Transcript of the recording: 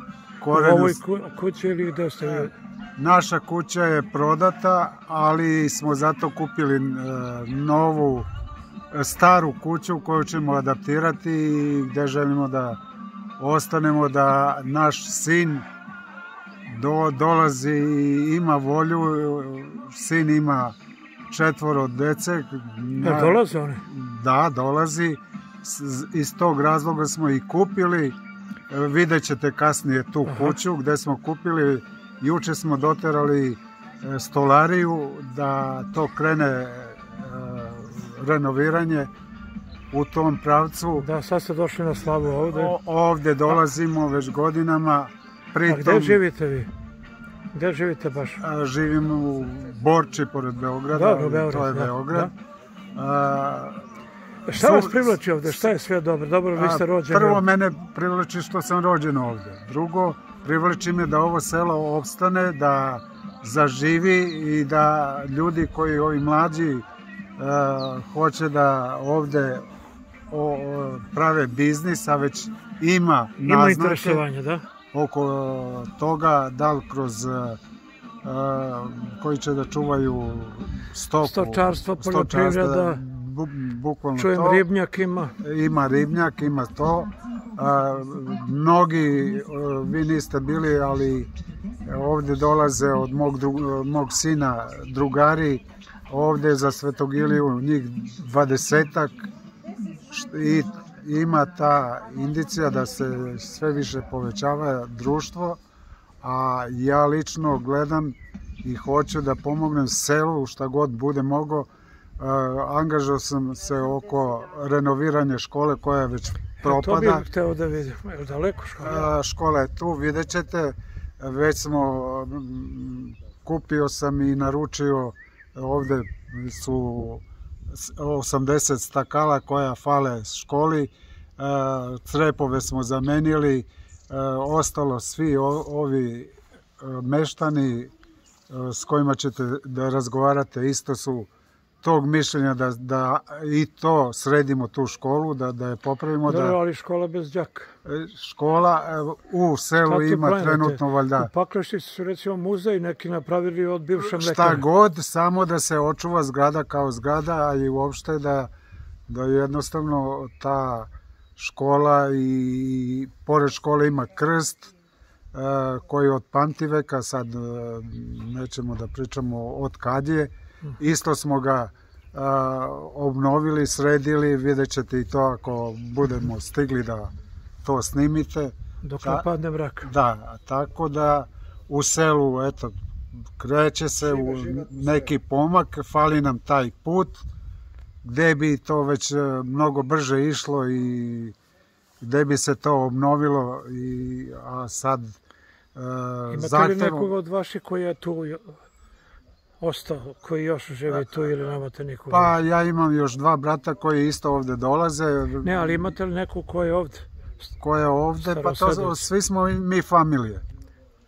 Korenu, u ovoj kući ili gde ste vi? Naša kuća je prodata, ali smo zato kupili e, novu, e, staru kuću koju ćemo adaptirati i gde želimo da ostanemo, da naš sin do, dolazi i ima volju, sin ima četvoro dece. Ja, dolaze oni? Da, dolazi. Iz tog razloga smo i kupili. Vidjet ćete kasnije tu Aha. kuću gde smo kupili. Juče smo doterali e, stolariju da to krene e, renoviranje u tom pravcu. Da, sad ste došli na slavu ovde. O, ovde dolazimo već godinama. Pritom, A gde živite vi? Gde živite baš? A, živim u Borči, pored Beograda. Dobro, Beograd. To je da, Beograd. Da. A, Šta su, vas privlači ovde? Šta je sve dobro? Dobro, vi ste rođeni. Prvo, mene privlači što sam rođen ovde. Drugo, privlači me da ovo selo opstane, da zaživi i da ljudi koji, ovi mlađi, uh, hoće da ovde o, o, prave biznis, a već ima naznake. Ima interesovanje, da? Oko toga, da li kroz uh, koji će da čuvaju stoku. Stočarstvo, poljoprivreda. Bu, bukvalno Čujem, to. ribnjak ima. Ima ribnjak, ima to. A, mnogi, vi niste bili, ali ovde dolaze od mog, dru, mog sina drugari, ovde za Svetogiliju njih dvadesetak i ima ta indicija da se sve više povećava društvo, a ja lično gledam i hoću da pomognem selu šta god bude mogo. Uh, angažao sam se oko renoviranja škole koja je već propada. E, to bih hteo da vidim. Je daleko škola? Uh, škola je tu, vidjet ćete. Već smo, kupio sam i naručio, ovde su 80 stakala koja fale školi, e, crepove smo zamenili, e, ostalo svi ovi e, meštani s kojima ćete da razgovarate isto su tog mišljenja da, da i to sredimo tu školu, da, da je popravimo. Da, da, ali škola bez džaka. Škola u selu ima planete? trenutno valjda. U Pakraštici su recimo muzej neki napravili od bivše mlekare. Šta god, samo da se očuva zgrada kao zgrada, a i uopšte da, da jednostavno ta škola i pored škole ima krst, koji od Pantiveka, sad nećemo da pričamo od kad je, Isto smo ga a, obnovili, sredili, vidjet ćete i to ako budemo stigli da to snimite. Dok ne padne mrak. Da, tako da u selu, eto, kreće se u neki pomak, fali nam taj put, gde bi to već e, mnogo brže išlo i gde bi se to obnovilo i a sad uh, Imate li nekog od vaših koji je tu ostao, koji još živi tu ili nemate nikoga? Pa ja imam još dva brata koji isto ovde dolaze. Ne, ali imate li neku ko je ovde? Ko je ovde? Pa to, svi smo mi familije.